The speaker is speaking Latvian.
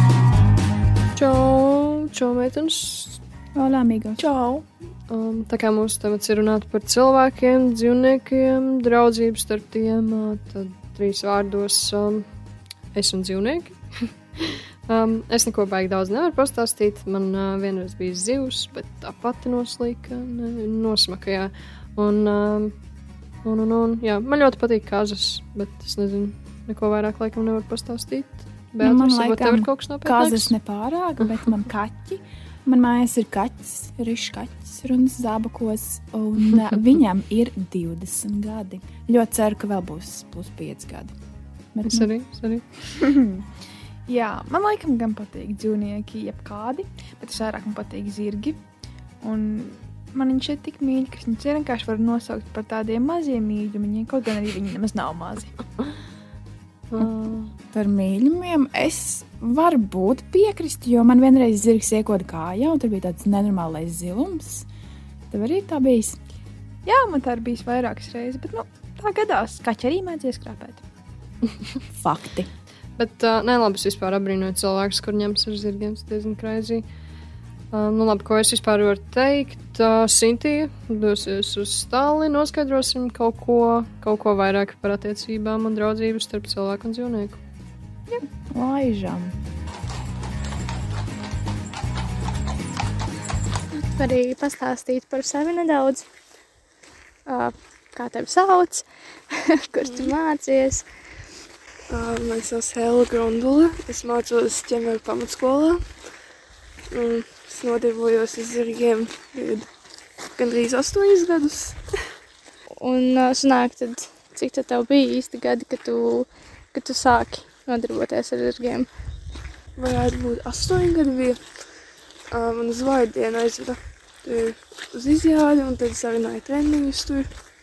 Čau, čau, meitenes. Hola, amigo. Čau. Um, tā kā mūsu temats ir runāt par cilvēkiem, dzīvniekiem, draudzību starp tiem, uh, tad trīs vārdos um, es un dzīvnieki. um, es neko baigi daudz nevaru pastāstīt. Man uh, vienreiz bija zivs, bet tā pati noslīka, nosmakajā. Un, um, un, un, un, jā, man ļoti patīk kazas, bet es nezinu, neko vairāk laikam nevaru pastāstīt. Nu, man Beatrice, varbūt tev laikam ir kaut kas Kazas nopietnāks? nepārāk, bet man kaķi. Man mājās ir kaķis, rišs kaķis, runas zābakos, un viņam ir 20 gadi. Ļoti ceru, ka vēl būs plus 5 gadi. Bet, Es arī, es arī. Jā, man laikam gan patīk dzīvnieki, jebkādi, bet es vairāk man patīk zirgi. Un man viņš ir tik mīļi, ka viņš vienkārši var nosaukt par tādiem maziem mīļumiem, kaut gan arī viņi nemaz nav mazi. Par mīļumiem es varu būt piekrist, jo man vienreiz zirgs iekoda kājā, un tur bija tāds nenormālais zilums. Tev arī tā bijis. Jā, man tā ir bijis vairākas reizes, bet nu, tā gadās, kā arī mēdz ieskrāpēt. Fakti. Bet, uh, nē, labi, es vispār abrīnoju cilvēkus, kur ņems ar zirgiem. Tas diezgan krāzī. Nu, labi, ko es vispār varu teikt? Sintija dosies uz stāli, noskaidrosim kaut ko, kaut ko vairāk par attiecībām un draudzību starp cilvēku un dzīvnieku. Laižam. var arī pastāstīt par sevi nedaudz. Uh, kā tevi sauc, kur tu mācies. Uh, Mani sauc Helga Grundula. Es mācos ķemēru pamatskolā. Un es nodarbojos ar zirgiem gandrīz astoņus gadus. Un sanāk, tad, cik tad tev bija īsti gadi, kad tu, kad tu sāki nodarboties ar zirgiem? Varētu būt astoņi gadi bija. Man uz vārdienu aizveda tur uz izjādi, un tad nāju treniņus tur.